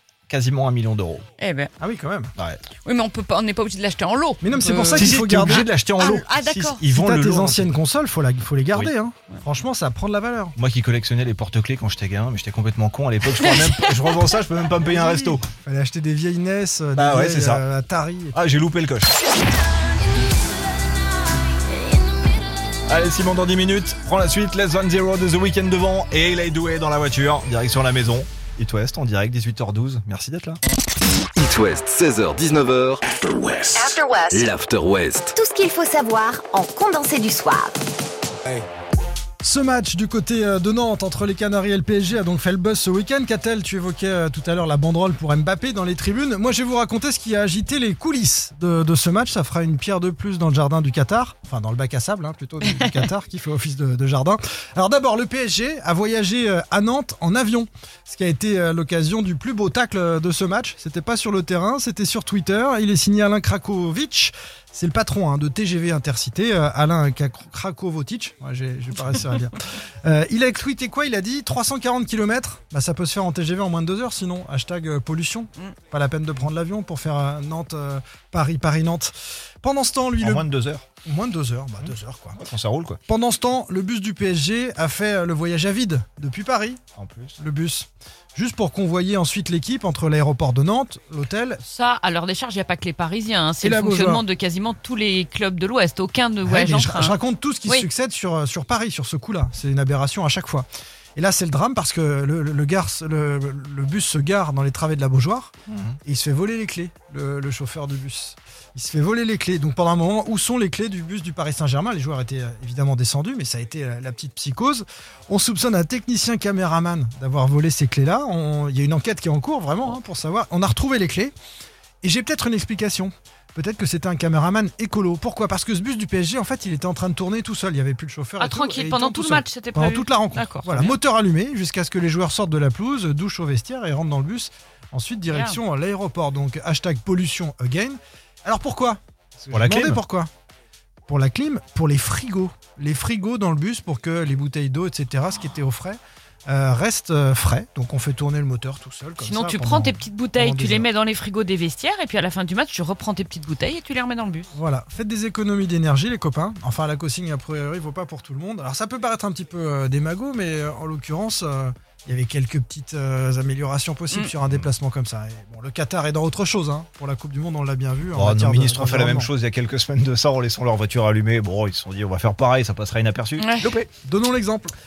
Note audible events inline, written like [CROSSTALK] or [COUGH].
quasiment un million d'euros. Eh ben, Ah oui, quand même. Ouais. oui, mais on peut pas, on n'est pas obligé de l'acheter en lot. Mais non, mais c'est Euh, pour ça Si, qu'il si, faut t'es garder. obligé de l'acheter en Ah, lot. ah, Si, si, d'accord. Ils Si vendent t'as le tes lot. hein, anciennes consoles, faut, la, faut les garder. Oui. Hein. Franchement, ça prend de la valeur. Moi qui collectionnais les porte-clés quand j'étais gamin, mais j'étais complètement con à l'époque. Je, crois même- je revends ça, je peux même pas me payer un resto. Fallait acheter des vieilles NES, euh, des Bah ouais, vieilles, c'est ça. euh, Atari. Ah, j'ai loupé le coche. Allez, Simon, dans 10 minutes, prends la suite. Les 1 0 de The Weeknd devant et Eli Doué dans la voiture, direction la maison. It West en direct, 18h12. Merci d'être là. It West, 16h-19h. After West. After West. L'After West. Tout ce qu'il faut savoir en condensé du soir. Ce match du côté euh, de Nantes entre les Canaries et le PSG a donc fait le buzz ce week-end. Catel, tu évoquais euh, tout à l'heure la banderole pour Mbappé dans les tribunes. Moi, je vais vous raconter ce qui a agité les coulisses de, de ce match. Ça fera une pierre de plus dans le jardin du Qatar, enfin dans le bac à sable hein, plutôt du, du Qatar [LAUGHS] qui fait office de, de jardin. Alors d'abord, le PSG a voyagé euh, à Nantes en avion, ce qui a été euh, l'occasion du plus beau tacle euh, de ce match. C'était pas sur le terrain, c'était sur Twitter. Il est signé Alain Krakovic. C'est le patron hein, de TGV Intercité, euh, Alain Krak- Krakovotic. Ouais, j'ai- j'ai pas réussi à [LAUGHS] le dire. Euh, il a tweeté quoi Il a dit 340 km. Bah, ça peut se faire en TGV en moins de deux heures, sinon. Hashtag euh, pollution. Pas la peine de prendre l'avion pour faire euh, Nantes, euh, Paris, Paris, Nantes. Pendant ce temps, lui, En le... moins de deux heures, moins de deux heures, bah, deux heures quoi. quand ça roule, quoi. Pendant ce temps, le bus du PSG a fait euh, le voyage à vide depuis Paris En plus. le bus. Juste pour convoyer ensuite l'équipe entre l'aéroport de Nantes, l'hôtel. Ça, à leur décharge, il n'y a pas que les Parisiens. hein. C'est Et le la Beaujoire. fonctionnement de quasiment tous les clubs de l'Ouest. Aucun ne Ouais, mais voyage je, en je train. raconte tout ce qui Oui. succède sur, euh, sur Paris, sur ce coup-là. C'est une aberration à chaque fois. Et là, c'est le drame parce que le, le- le gare se- le- le bus se gare dans les travées de la Beaujoire et il se fait voler les clés, le, le chauffeur du bus. Il se fait voler les clés. Donc pendant un moment, où sont les clés du bus du Paris Saint-Germain Les joueurs étaient euh, évidemment descendus, mais ça a été euh, la petite psychose. On soupçonne un technicien caméraman d'avoir volé ces clés-là. On- Il y a une enquête qui est en cours, vraiment, hein, pour savoir. On a retrouvé les clés. Et j'ai peut-être une explication. Peut-être que c'était un caméraman écolo. Pourquoi Parce que ce bus du PSG, en fait, il était en train de tourner tout seul. Il n'y avait plus de chauffeur. Ah, et tout, et il tranquille, était pendant tout le seul. match, c'était Pendant prévu. toute la rencontre. D'accord, Voilà, très bien. moteur allumé jusqu'à ce que les joueurs sortent de la pelouse, douche au vestiaire et rentrent dans le bus. Ensuite, direction l'aéroport. Donc, hashtag pollution again. Alors pourquoi Parce que Pour je la me demandais clim Pourquoi Pour la clim, pour les frigos. Les frigos dans le bus pour que les bouteilles d'eau, etc., ce qui était au frais, euh, reste euh, frais. Donc, on fait tourner le moteur tout seul. comme Sinon, ça, tu pendant- prends tes petites bouteilles, pendant tu des les heures. mets dans les frigos des vestiaires, et puis à la fin du match, tu reprends tes petites bouteilles et tu les remets dans le bus. Voilà, faites des économies d'énergie, les copains. Enfin, la consigne, a priori, vaut pas pour tout le monde. Alors, ça peut paraître un petit peu euh, démago, mais euh, en l'occurrence, euh, il y avait quelques petites euh, améliorations possibles Mm. sur un déplacement comme ça. Et bon, le Qatar est dans autre chose. hein. Pour la Coupe du Monde, on l'a bien vu. en Bon, matière Oh, nos de- ministres ont fait la même d'environnement. chose il y a quelques semaines de ça en laissant leur voiture allumée. Bon, ils se sont dit, on va faire pareil, ça passera inaperçu. Ouais. Loupé. Donnons l'exemple.